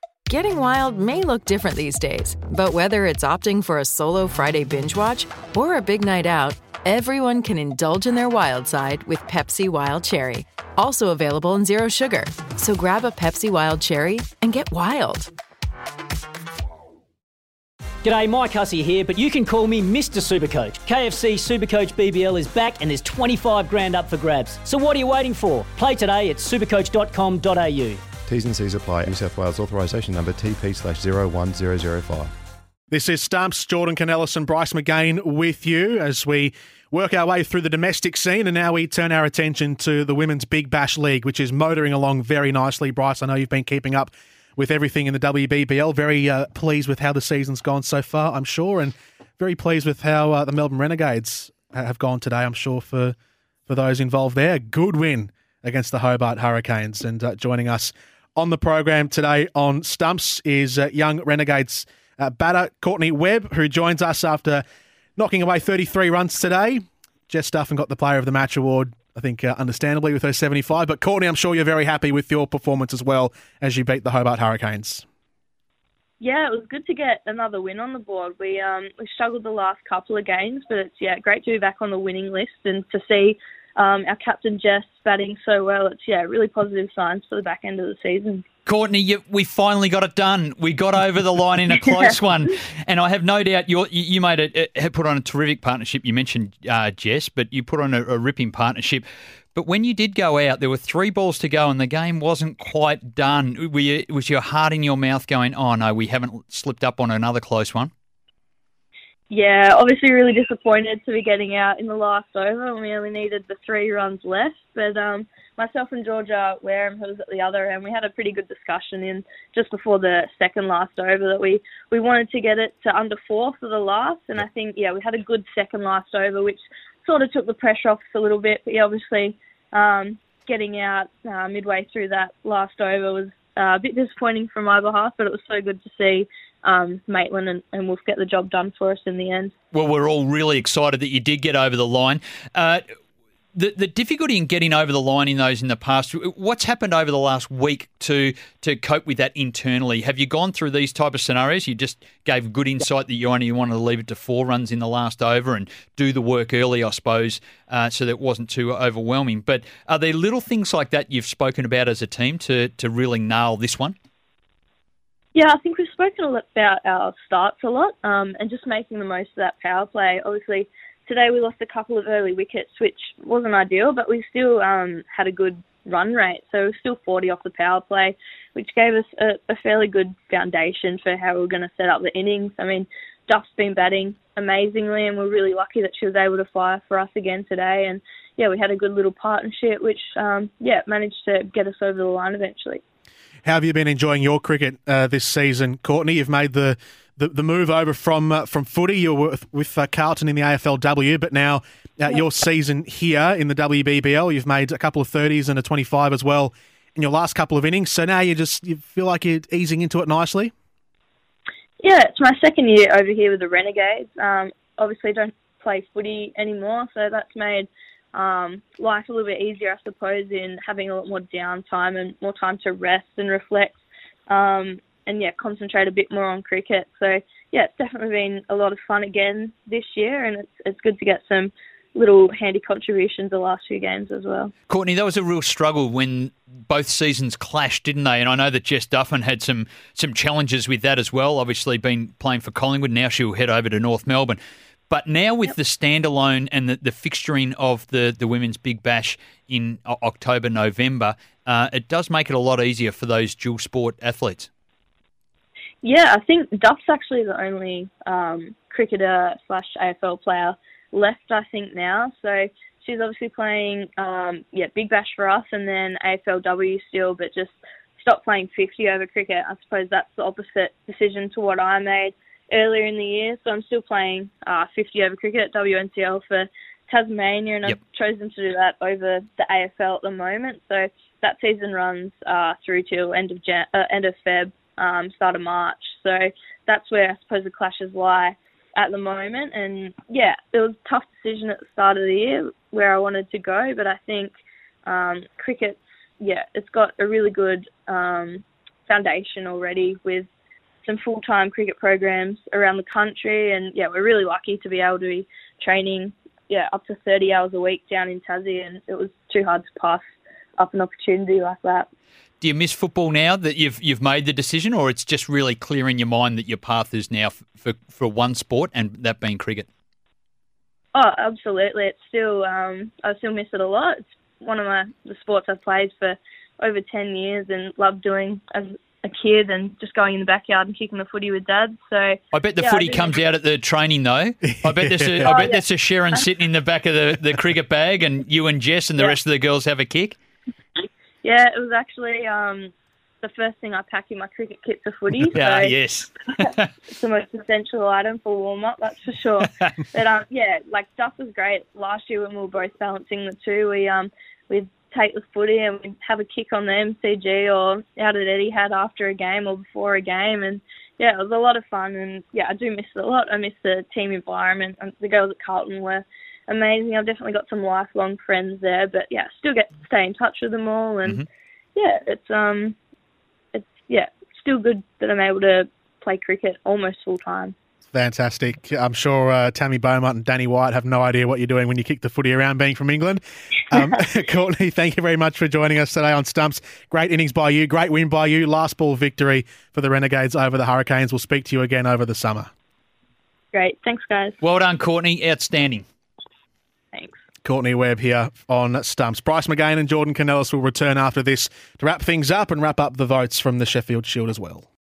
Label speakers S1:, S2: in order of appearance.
S1: Getting wild may look different these days, but whether it's opting for a solo Friday binge watch or a big night out, everyone can indulge in their wild side with Pepsi Wild Cherry. Also available in Zero Sugar. So grab a Pepsi Wild Cherry and get wild.
S2: G'day, Mike Hussey here, but you can call me Mr. Supercoach. KFC Supercoach BBL is back and there's 25 grand up for grabs. So what are you waiting for? Play today at supercoach.com.au.
S3: T's and C's apply. New South Wales authorisation number TP slash 01005.
S4: This is Stumps, Jordan Canellis and Bryce McGain with you as we work our way through the domestic scene and now we turn our attention to the Women's Big Bash League, which is motoring along very nicely. Bryce, I know you've been keeping up with everything in the WBBL. Very uh, pleased with how the season's gone so far, I'm sure, and very pleased with how uh, the Melbourne Renegades have gone today, I'm sure, for, for those involved there. Good win against the Hobart Hurricanes. And uh, joining us on the program today on Stumps is uh, young Renegades uh, batter Courtney Webb, who joins us after knocking away 33 runs today. Jess Duffin got the Player of the Match award I think, uh, understandably, with her 75. But Courtney, I'm sure you're very happy with your performance as well as you beat the Hobart Hurricanes.
S5: Yeah, it was good to get another win on the board. We um, we struggled the last couple of games, but it's yeah great to be back on the winning list and to see um, our captain Jess batting so well. It's yeah really positive signs for the back end of the season.
S6: Courtney, you, we finally got it done. We got over the line in a close one, and I have no doubt you you made it put on a terrific partnership. You mentioned uh, Jess, but you put on a, a ripping partnership. But when you did go out, there were three balls to go, and the game wasn't quite done. Were you, was your heart in your mouth going, "Oh no, we haven't slipped up on another close one"?
S5: Yeah, obviously really disappointed to be getting out in the last over, and we only needed the three runs left. But um, myself and Georgia Wareham, who was at the other end, we had a pretty good discussion in just before the second last over that we we wanted to get it to under four for the last, and I think yeah we had a good second last over, which sort of took the pressure off us a little bit. But yeah, obviously um, getting out uh, midway through that last over was uh, a bit disappointing from my behalf, but it was so good to see um, Maitland and, and Wolf get the job done for us in the end.
S6: Well, we're all really excited that you did get over the line. Uh, the, the difficulty in getting over the line in those in the past, what's happened over the last week to to cope with that internally? Have you gone through these type of scenarios? You just gave good insight that you only wanted to leave it to four runs in the last over and do the work early, I suppose, uh, so that it wasn't too overwhelming. But are there little things like that you've spoken about as a team to, to really nail this one?
S5: Yeah, I think we've spoken about our starts a lot um, and just making the most of that power play. Obviously, today we lost a couple of early wickets, which wasn't ideal, but we still um, had a good run rate. So we're still 40 off the power play, which gave us a, a fairly good foundation for how we are going to set up the innings. I mean, Duff's been batting amazingly, and we're really lucky that she was able to fire for us again today. And yeah, we had a good little partnership, which um, yeah managed to get us over the line eventually.
S4: How have you been enjoying your cricket uh, this season, Courtney? You've made the, the, the move over from uh, from footy. You were with, with uh, Carlton in the AFLW, but now uh, your season here in the WBBL, you've made a couple of 30s and a 25 as well in your last couple of innings. So now you just you feel like you're easing into it nicely.
S5: Yeah, it's my second year over here with the Renegades. Um, obviously, don't play footy anymore, so that's made um, life a little bit easier, I suppose, in having a lot more downtime and more time to rest and reflect, um, and yeah, concentrate a bit more on cricket. So yeah, it's definitely been a lot of fun again this year, and it's it's good to get some little handy contributions the last few games as well.
S6: Courtney, that was a real struggle when both seasons clashed, didn't they? And I know that Jess Duffin had some some challenges with that as well. Obviously, been playing for Collingwood. Now she'll head over to North Melbourne. But now with yep. the standalone and the, the fixturing of the, the Women's Big Bash in October, November, uh, it does make it a lot easier for those dual sport athletes.
S5: Yeah, I think Duff's actually the only um, cricketer slash AFL player left, I think, now. So she's obviously playing, um, yeah, Big Bash for us and then AFLW still, but just stopped playing 50 over cricket. I suppose that's the opposite decision to what I made earlier in the year. So I'm still playing uh, 50 over cricket at WNCL for Tasmania, and yep. I've chosen to do that over the AFL at the moment. So that season runs uh, through till end of Jan- uh, end of Feb, um, start of March. So that's where I suppose the clashes lie. at the moment. And yeah, it was a tough decision at the start of the year where I wanted to go, but I think um, yeah, it's got a really good um, foundation already with some full time cricket programs around the country, and yeah, we're really lucky to be able to be training yeah up to 30 hours a week down in Tassie, and it was too hard to pass up an opportunity like that.
S6: Do you miss football now that you've you've made the decision, or it's just really clear in your mind that your path is now for for one sport, and that being cricket?
S5: Oh, absolutely. It's still um, I still miss it a lot. It's one of my the sports I've played for over ten years and loved doing as a kid and just going in the backyard and kicking the footy with dad. So
S6: I bet the
S5: yeah,
S6: footy comes out at the training though. I bet there's a, I
S5: Oh,
S6: bet
S5: yeah.
S6: there's a Sherrin sitting in the back of the, the cricket bag, and you and Jess and the
S5: Yeah.
S6: rest of the girls have a kick.
S5: Yeah, it was actually um, the first thing I packed in my cricket kit for footy.
S6: Ah,
S5: so
S6: yes.
S5: it's the most essential item for warm up, that's for sure. but um, yeah, like Duff was great last year when we were both balancing the two. We um we'd take the footy and we'd have a kick on the MCG or out at Eddie Had after a game or before a game, and yeah, it was a lot of fun. And yeah, I do miss it a lot. I miss the team environment. And the girls at Carlton were amazing. I've definitely got some lifelong friends there, but yeah, still get to stay in touch with them all. And yeah, it's um, it's yeah, still good that I'm able to play cricket almost full time.
S4: Fantastic. I'm sure uh, Tammy Beaumont and Danni Wyatt have no idea what you're doing when you kick the footy around being from England. Um, Courtney, thank you very much for joining us today on Stumps. Great innings by you, great win by you, last ball victory for the Renegades over the Hurricanes. We'll speak to you again over the summer.
S5: Great, thanks guys.
S6: Well done, Courtney. Outstanding.
S4: Courtney Webb here on Stumps. Bryce McGain and Jordan Canellis will return after this to wrap things up and wrap up the votes from the Sheffield Shield as well.